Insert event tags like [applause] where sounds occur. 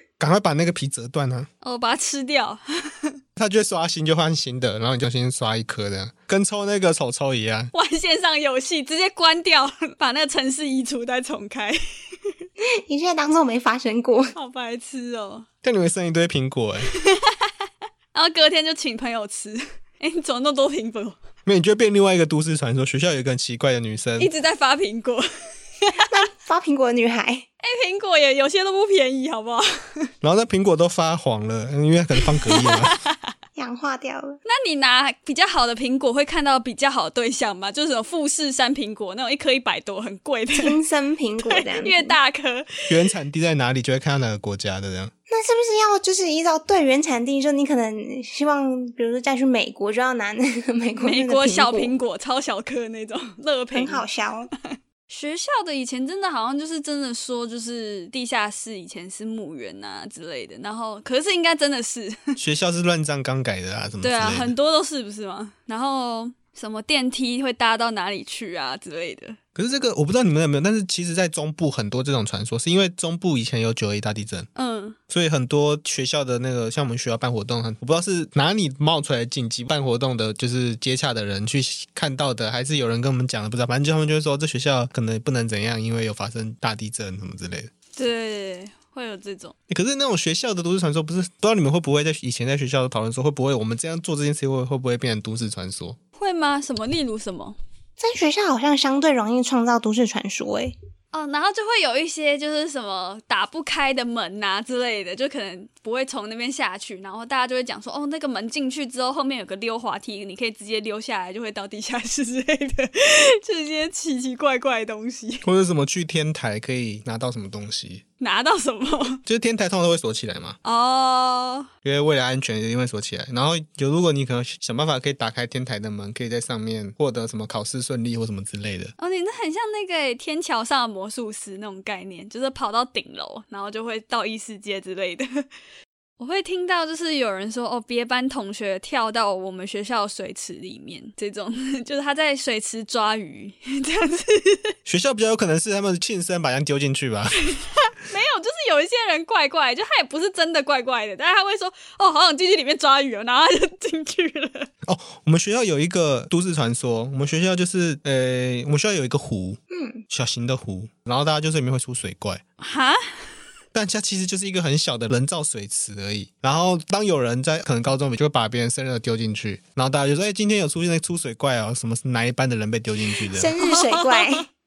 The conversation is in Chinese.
赶快把那个皮折断啊！哦，把它吃掉。 [laughs] 它就会刷新，就换新的，然后你就先刷一颗的，跟抽那个手抽一样。玩线上游戏，直接关掉， [laughs] 把那个城市移除再重开， [laughs] 一切当做没发生过。好白痴哦。但你会剩一堆苹果哎、欸，然后隔天就请朋友吃。 [laughs] 哎，你怎么那么多苹果？没有你就会变另外一个都市传说。学校有一个很奇怪的女生一，直在发苹果，那发苹果的女孩，哎， [laughs] 苹果也有些都不便宜，好不好？然后那苹果都发黄了，因为可能放隔夜 [laughs] 了。氧化掉了。那你拿比较好的苹果，会看到比较好的对象吗？就是有富士山苹果那种一颗一百多，很贵 [laughs] 的，亲生苹果这样子， [laughs] 越大颗。原产地在哪里，就会看到哪个国家的这样。那是不是要就是依照对原产地，就你可能希望，比如说再去美国，就要拿那个美国那美个国小苹苹果，超小颗那 [laughs] 种，乐很苹。好削。学校的以前真的好像就是真的说，就是地下室以前是墓园啊之类的，然后可是应该真的是，学校是乱葬岗改的啊，什嗯么之对类啊，的。很多都是不是吗？然后什么电梯会搭到哪里去啊之类的，可是这个我不知道你们有没有，但是其实在中部很多这种传说，是因为中部以前有九二一大地震，嗯，所以很多学校的那个像我们学校办活动，我不知道是哪里冒出来的禁忌，办活动的就是接洽的人去看到的，还是有人跟我们讲的，不知道。反正就他们就会说这学校可能不能怎样，因为有发生大地震什么之类的。对，会有这种。欸可是那种学校的都市传说，不是不知道你们会不会在以前在学校讨论说，会不会我们这样做这件事情会会不会变成都市传说？会吗？什么？例如什么？在学校好像相对容易创造都市传说，哎诶，哦，然后就会有一些就是什么打不开的门呐、之类的，就可能不会从那边下去，然后大家就会讲说，哦，那个门进去之后，后面有个溜滑梯，你可以直接溜下来，就会到地下室之类的， [laughs] 就是一些奇奇怪怪的东西。或者什么去天台可以拿到什么东西？拿到什 [laughs] 么？就是天台通常都会锁起来嘛，哦，因为为了安全一定会锁起来。然后有如果你可能想办法可以打开天台的门，可以在上面获得什么考试顺利或什么之类的。哦，你那很像那个诶天桥上的魔术师那种概念，就是跑到顶楼，然后就会到异世界之类的。 [laughs] 我会听到就是有人说哦，别班同学跳到我们学校水池里面，这种 [laughs] 就是他在水池抓鱼这样子，学校比较有可能是他们庆生把人丢进去吧，没有就是有一些人怪怪，就他也不是真的怪怪的，但是他会说哦，好想进去里面抓鱼哦，然后他就进去了。哦，我们学校有一个都市传说，我们学校就是呃、我们学校有一个湖，嗯，小型的湖，然后大家就是里面会出水怪，哈，但它其实就是一个很小的人造水池而已。然后当有人在可能高中里就会把别人生日的丢进去，然后大家就说：“哎、今天有出现那个出水怪哦，什么是哪一班的人被丢进去的？”生日水 [laughs] 怪，